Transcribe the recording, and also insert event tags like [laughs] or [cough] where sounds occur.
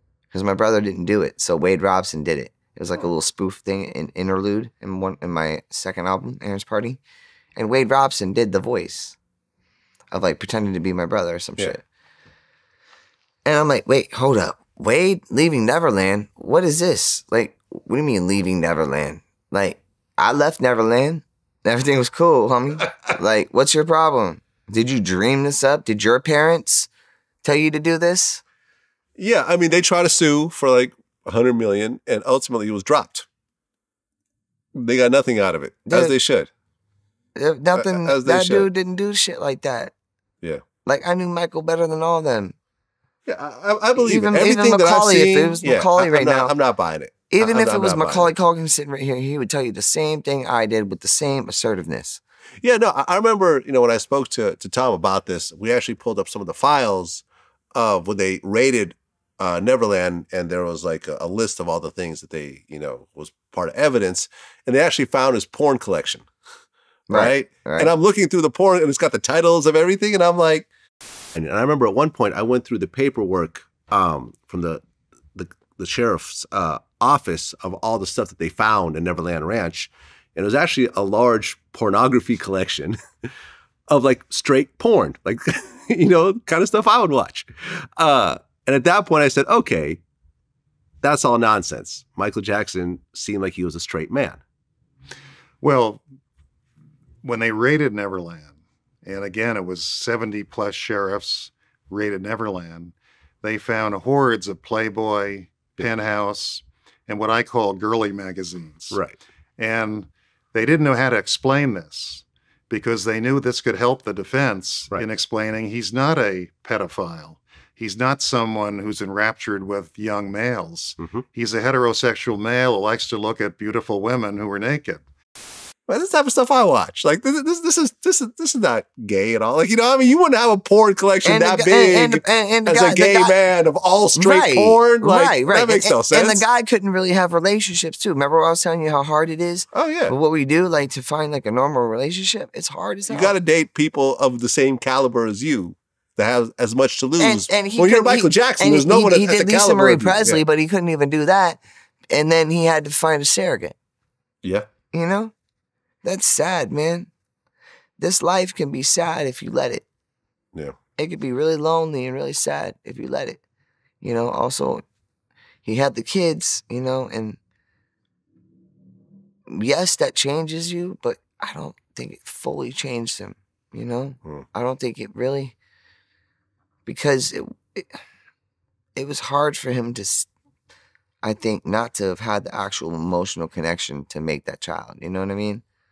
Because my brother didn't do it. So Wade Robson did it. It was like a little spoof thing, an interlude in one in my second album, Aaron's Party. And Wade Robson did the voice of like pretending to be my brother or some Yeah. shit. And I'm like, wait, hold up. Wade leaving Neverland? What is this? Like, what do you mean leaving Neverland? Like, I left Neverland. Everything was cool, homie. [laughs] like, what's your problem? Did you dream this up? Did your parents tell you to do this? Yeah, I mean, they try to sue for like a hundred million, and ultimately it was dropped. They got nothing out of it, as they should. Nothing. that should. dude didn't do shit like that. Yeah. Like I knew Michael better than all of them. Yeah, I, I- I believe Even- it. even everything that I've Macaulay, if it was yeah, Macaulay I- I'm right not- now- I'm not buying it. Even I'm if not- it was Macaulay Culkin sitting right here, he would tell you the same thing I did with the same assertiveness. Yeah, no, I I remember, you know, when I spoke to, to Tom about this, we actually pulled up some of the files of when they raided uh, Neverland, and there was like a, a list of all the things that they, you know, was part of evidence, and they actually found his porn collection, [laughs] right? Right. And I'm looking through the porn, and it's got the titles of everything, and I'm like, and I remember at one point I went through the paperwork um, from the the, the sheriff's uh, office of all the stuff that they found in Neverland Ranch, and it was actually a large pornography [laughs] collection of like straight porn, like [laughs] you know, kind of stuff I would watch. Uh, and at that point, I said, okay, that's all nonsense. Michael Jackson seemed like he was a straight man. Well, when they raided Neverland, and again, it was 70 plus sheriffs raided Neverland, they found hordes of Playboy, Penthouse, and what I call girly magazines. Right. And they didn't know how to explain this because they knew this could help the defense Right. in explaining he's not a pedophile. He's not someone who's enraptured with young males. Mhm. He's a heterosexual male who likes to look at beautiful women who are naked. But this type of stuff I watch. Like this, this, this is this is this is not gay at all. Like you know, I mean, you wouldn't have a porn collection And that gu- big and, and, and, the as guy- a gay guy- man of all straight right, porn. Like, right, right. That makes and, no sense. And the guy couldn't really have relationships too. Remember what I was telling you how hard it is? oh yeah, But what we do, like to find like a normal relationship, it's hard as hell. you got to date people of the same caliber as you that have as much to lose. and, he when you're couldn't- he- Michael Jackson, there's he, no he, one he at, at did the Lisa caliber. Marie. Presley, but he couldn't even do that. And then he had to find a surrogate. Yeah. yeah. You know, that's sad, man. This life can be sad if you let it. Yeah. It could be really lonely and really sad if you let it. You know, also, he had the kids, you know, and yes, that changes you, but I don't think it fully changed him, you know? Hmm. I don't think it really, because it, it, it was hard for him to, I think, not to have had the actual emotional connection to make that child. You know what I mean?